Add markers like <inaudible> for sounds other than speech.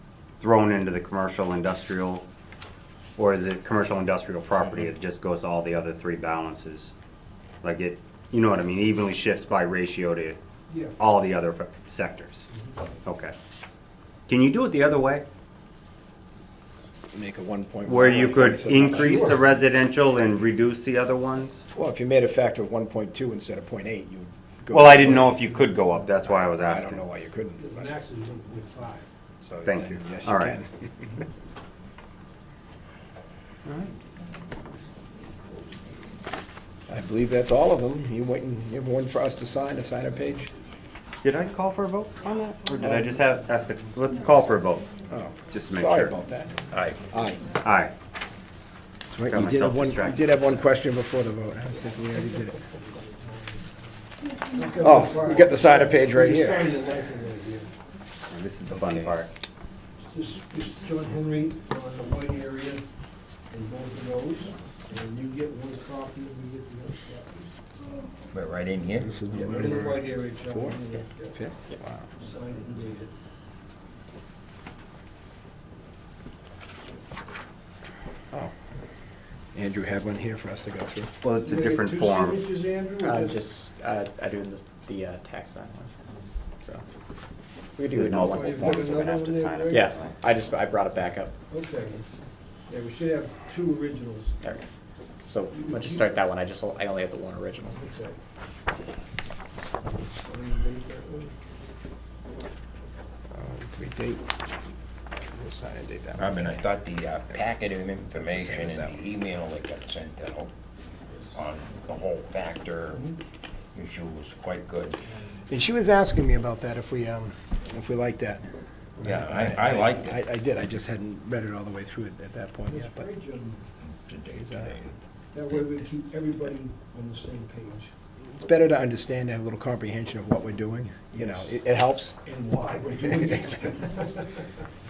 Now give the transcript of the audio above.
thrown into the commercial industrial? Or is it commercial industrial property, it just goes to all the other three balances? Like it, you know what I mean, evenly shifts by ratio to Yeah. all the other f- sectors? Okay. Can you do it the other way? Make a one point. Where you could increase the residential and reduce the other ones? Well, if you made a factor of one point two instead of point eight, you would go. Well, I didn't know if you could go up, that's why I was I don't asking. know why you couldn't. The but- max is one point five. so Thank then you. Yes, All you right. can. <laughs> I believe that's all of them. You waiting, you have one for us to sign, a sign-up page? Did I call for a vote on that, or did I just have, ask the, let's call for a vote, Oh, just to make sorry sure. about that. Aye. Aye. Aye. Right, Got you did have myself one, you distracted. did have one question before the vote. I was thinking we already did it. Look at Oh, we got the sign-up page right You here. signed the life of it, yeah. And This is the fun part. This is John Henry on the white area in both of those, and you get one copy and we get the other copy. But right in here? This is Yeah, Right in the number white area, John. four, and, uh, fifth. Signed and dated. Andrew had one here for us to go through. Well, it's a You gonna get different form. Two signatures, Andrew? or Uh, just, uh, I do this, the, uh, tax sign one, so. We do There's it all multiple You've one. got forms, we're gonna have to another sign one there, it. Yeah, I just, I brought it back up. Okay, yeah, we should have two originals. There we go. So, why don't you start that one, I just, I only have the one original. Okay. Want me to date that one? Um, We date, we'll sign and date that I one. mean, I thought the uh, packet of It's the same information as that and the email that got sent out on the whole factor issue was quite good. And she was asking me about that, if we, um, if we liked that. Yeah, I, I liked it. I, I did, I just hadn't read it all the way through at- at that point, That's but, great, John. Today's uh, day. That way we keep everybody on the same page It's better to understand, have a little comprehension of what we're doing, you know, it, it helps. and why we're doing it. <laughs>